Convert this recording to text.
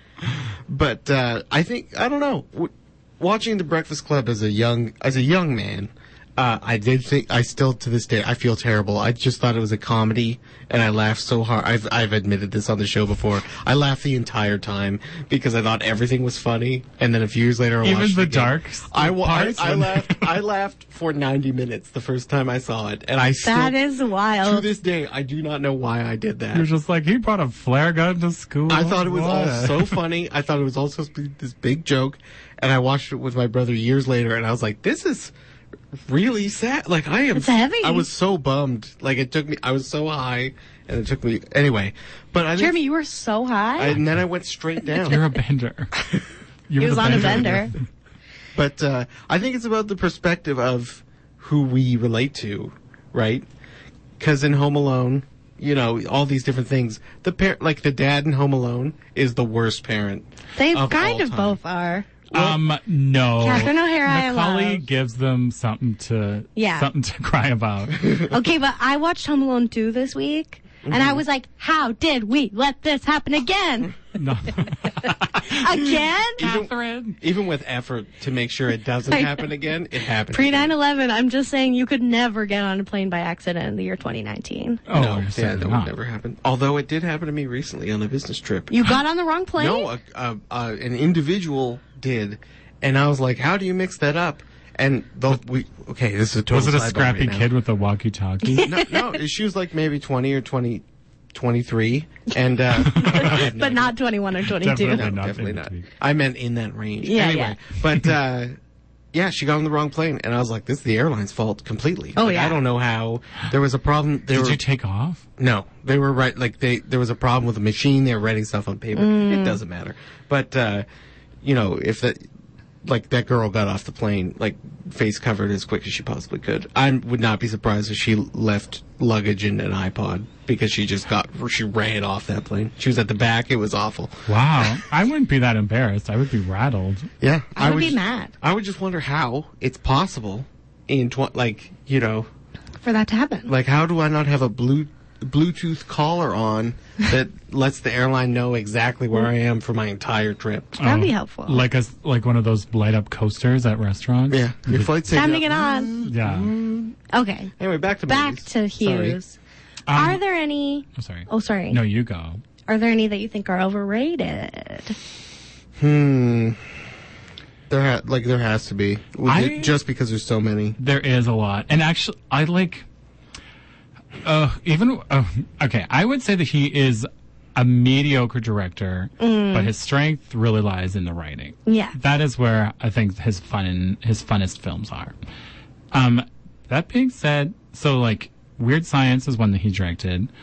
but uh, I think I don't know. W- watching The Breakfast Club as a young as a young man, uh, I did think I still to this day I feel terrible. I just thought it was a comedy, and I laughed so hard. I've I've admitted this on the show before. I laughed the entire time because I thought everything was funny, and then a few years later, I Even watched the it again. dark I, wa- I, parts I when- laughed. I laughed for ninety minutes the first time I saw it, and I that still is to wild. this day I do not know why I did that. You're just like he brought a flare gun to school. I thought it was all What? so funny. I thought it was also supposed to be this big joke, and I watched it with my brother years later, and I was like, "This is really sad. Like I am. It's heavy. I was so bummed. Like it took me. I was so high, and it took me anyway. But I think- Jeremy, you were so high. I- and then I went straight You're down. a bender. You're he the was on a bender. bender. but uh, I think it's about the perspective of who we relate to, right? Because in Home Alone, you know, all these different things. The par- like the dad in Home Alone is the worst parent. They Of kind all of time. both are. Um, no. Catherine O'Hara, I Macaulay love. gives them something to Yeah. something to cry about. Okay, but I watched Home Alone 2 this week, and Mm-hmm. I was like, how did we let this happen again? no. Again? Catherine. Even with effort to make sure it doesn't I know. happen again, it happens. Pre 9 11, I'm just saying you could never get on a plane by accident in the year 2019. Oh, no, you're yeah, saying that would not. never happen. Although it did happen to me recently on a business trip. You got on the wrong plane? No, a, a, a, an individual did, and I was like, "How do you mix that up?" And the, we okay, this is a total Was it a sidebar scrappy right now. kid with a walkie-talkie? No, no, she was like maybe twenty or twenty, twenty-three, and uh, but not 21 or 22. Definitely. no, not definitely in not. between. I meant in that range. Yeah, anyway, yeah. but uh, yeah, she got on the wrong plane, and I was like, "This is the airline's fault completely." Oh, Like, yeah. I don't know how there was a problem. There Did were, you take off? No, they were right. Like they, there was a problem with the machine. They were writing stuff on paper. Mm. It doesn't matter. But uh, you know, if that, like that girl got off the plane, like face covered as quick as she possibly could. I would not be surprised if she left luggage and an iPod because she just got she ran off that plane. She was at the back. It was awful. Wow. I wouldn't be that embarrassed. I would be rattled. Yeah, I would be just- mad. I would just wonder how it's possible in tw- like you know For that to happen. like how do I not have a blue Bluetooth collar on that lets the airline know exactly where I am for my entire trip? That'd be Oh, helpful. Like a s- like one of those light up coasters at restaurants. Yeah, your flight's Time to get on. Yeah. Mm. Okay. Anyway, back to Back movies. to Sorry. Um, Hughes. are there any. I'm sorry. Oh, sorry. No, you go. Are there any that you think are overrated? There, ha- like there has to be, I- just because there's so many. There is a lot, and actually, I like. Uh, even uh, okay, I would say that he is a mediocre director, but his strength really lies in the writing. Yeah. that is where I think his fun his funnest films are. Um, that being said, so like Weird Science is one that he directed,